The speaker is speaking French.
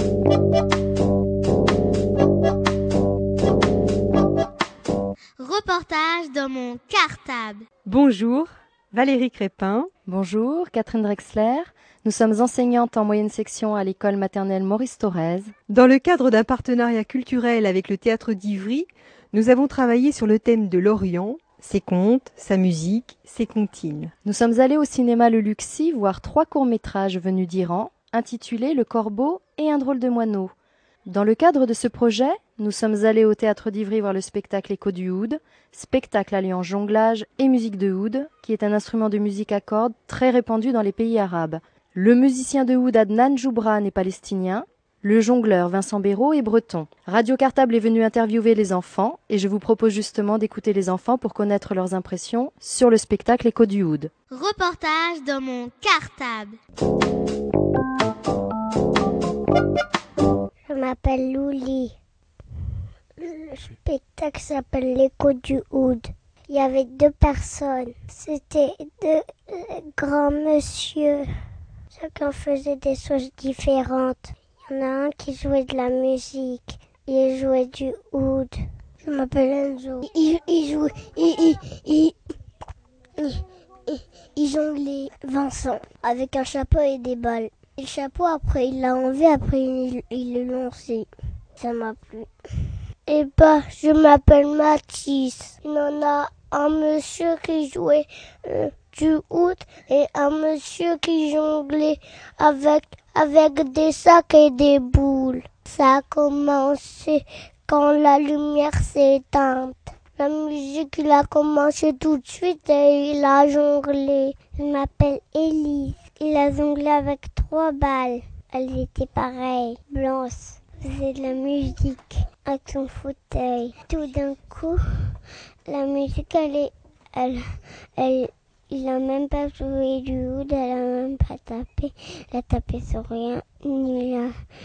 Reportage dans mon cartable. Bonjour, Valérie Crépin. Bonjour, Catherine Drexler. Nous sommes enseignantes en moyenne section à l'école maternelle Maurice Thorez. Dans le cadre d'un partenariat culturel avec le théâtre d'Ivry, nous avons travaillé sur le thème de l'Orient, ses contes, sa musique, ses comptines. Nous sommes allés au cinéma Le Luxi voir trois courts-métrages venus d'Iran, intitulés Le Corbeau et Un drôle de moineau. Dans le cadre de ce projet, nous sommes allés au théâtre d'Ivry voir le spectacle Écho du Oud, spectacle alliant jonglage et musique de Oud, qui est un instrument de musique à cordes très répandu dans les pays arabes. Le musicien de Oud Adnan Joubran est palestinien, le jongleur Vincent Béraud est breton. Radio Cartable est venu interviewer les enfants et je vous propose justement d'écouter les enfants pour connaître leurs impressions sur le spectacle Écho du Oud. Reportage dans mon cartable. Je m'appelle Louli. Le spectacle s'appelle L'écho du Oud. Il y avait deux personnes. C'était deux euh, grands monsieur. Chacun faisait des choses différentes. Il y en a un qui jouait de la musique. Il jouait du oud. Je m'appelle Enzo. Il, il jouait. Il, il, il, il, il jonglait Vincent avec un chapeau et des balles. Et le chapeau, après, il l'a enlevé. Après, il, il le lançait. Ça m'a plu. Eh ben, je m'appelle Mathis. Il y en a un monsieur qui jouait euh, du oud et un monsieur qui jonglait avec, avec des sacs et des boules. Ça a commencé quand la lumière s'est éteinte. La musique, il a commencé tout de suite et il a jonglé. Je m'appelle Elise. Il a jonglé avec trois balles. Elles étaient pareilles, blanches. Faisait de la musique avec son fauteuil. Tout d'un coup, la musique, elle est, elle, elle, il a même pas joué du oud, elle a même pas tapé, elle a tapé sur rien, ni là,